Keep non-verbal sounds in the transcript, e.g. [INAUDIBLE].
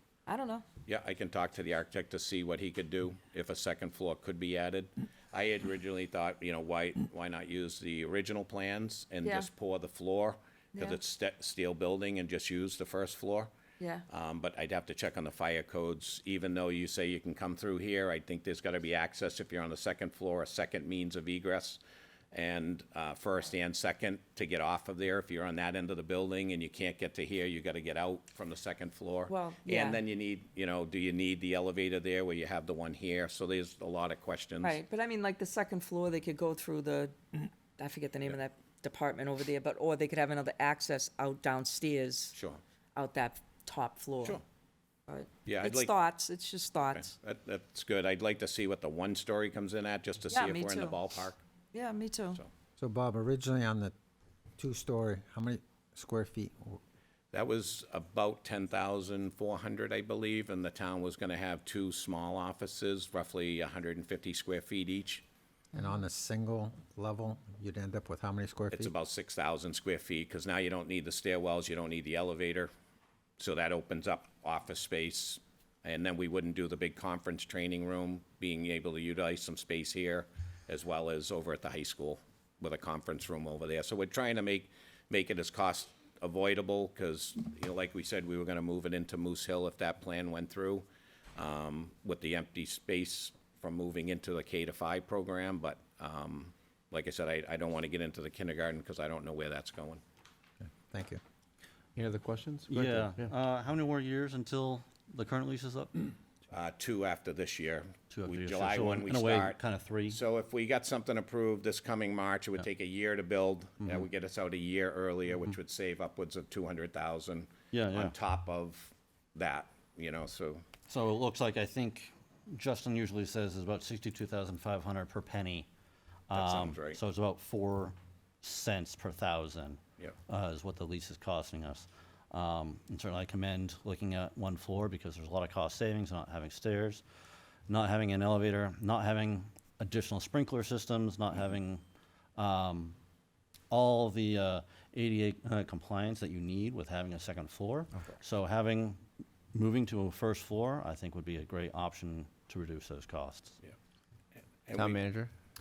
I don't know. Yeah, I can talk to the architect to see what he could do, if a second floor could be added. I had originally thought, you know, why, why not use the original plans and Yeah. just pour the floor? Because Yeah. it's ste- steel building and just use the first floor. Yeah. Um, but I'd have to check on the fire codes, even though you say you can come through here, I think there's gotta be access if you're on the second floor, a second means of egress. And, uh, first and second to get off of there, if you're on that end of the building and you can't get to here, you gotta get out from the second floor. Well, yeah. And then you need, you know, do you need the elevator there where you have the one here? So there's a lot of questions. Right, but I mean, like the second floor, they could go through the, Mm-hmm. I forget the name of that department over there, but, or they could have another access out downstairs. Sure. Out that top floor. Sure. But Yeah, I'd It's like- thoughts, it's just thoughts. That, that's good. I'd like to see what the one story comes in at, just to see Yeah, if me we're in the too. ballpark. Yeah, me too. So Bob, originally on the two-story, how many square feet? That was about ten thousand four hundred, I believe, and the town was gonna have two small offices, roughly hundred and fifty square feet each. And on a single level, you'd end up with how many square It's feet? about six thousand square feet, because now you don't need the stairwells, you don't need the elevator. So that opens up office space, and then we wouldn't do the big conference training room, being able to utilize some space here, as well as over at the high school with a conference room over there. So we're trying to make, make it as cost avoidable, because, you know, like we said, we were gonna move it into Moose Hill if that plan went through, um, with the empty space from moving into the K to five program, but, um, like I said, I, I don't want to get into the kindergarten because I don't know where that's going. Thank you. Any other questions? Go ahead, Yeah. Dave. Uh, how many more years until the current lease [CLEARS THROAT] is up? Uh, two after this year. Two after We- this year, July so one, in- we in a way, start. kinda three. So if we got something approved this coming March, it would take a year to build. Mm-hmm. That would get us out a year earlier, which would save upwards of two hundred thousand. Yeah, yeah. On top of that, you know, so, So it looks like, I think Justin usually says is about sixty-two thousand five hundred per penny. That sounds Um, right. So it's about four cents per thousand. Yep. Uh, is what the lease is costing us. Um, and certainly I commend looking at one floor because there's a lot of cost savings, not having stairs, not having an elevator, not having additional sprinkler systems, not having, um, all the uh, ADA uh, compliance that you need with having a second floor. So having, moving to a first floor, I think would be a great option to reduce those costs. yeah. And Town we- manager?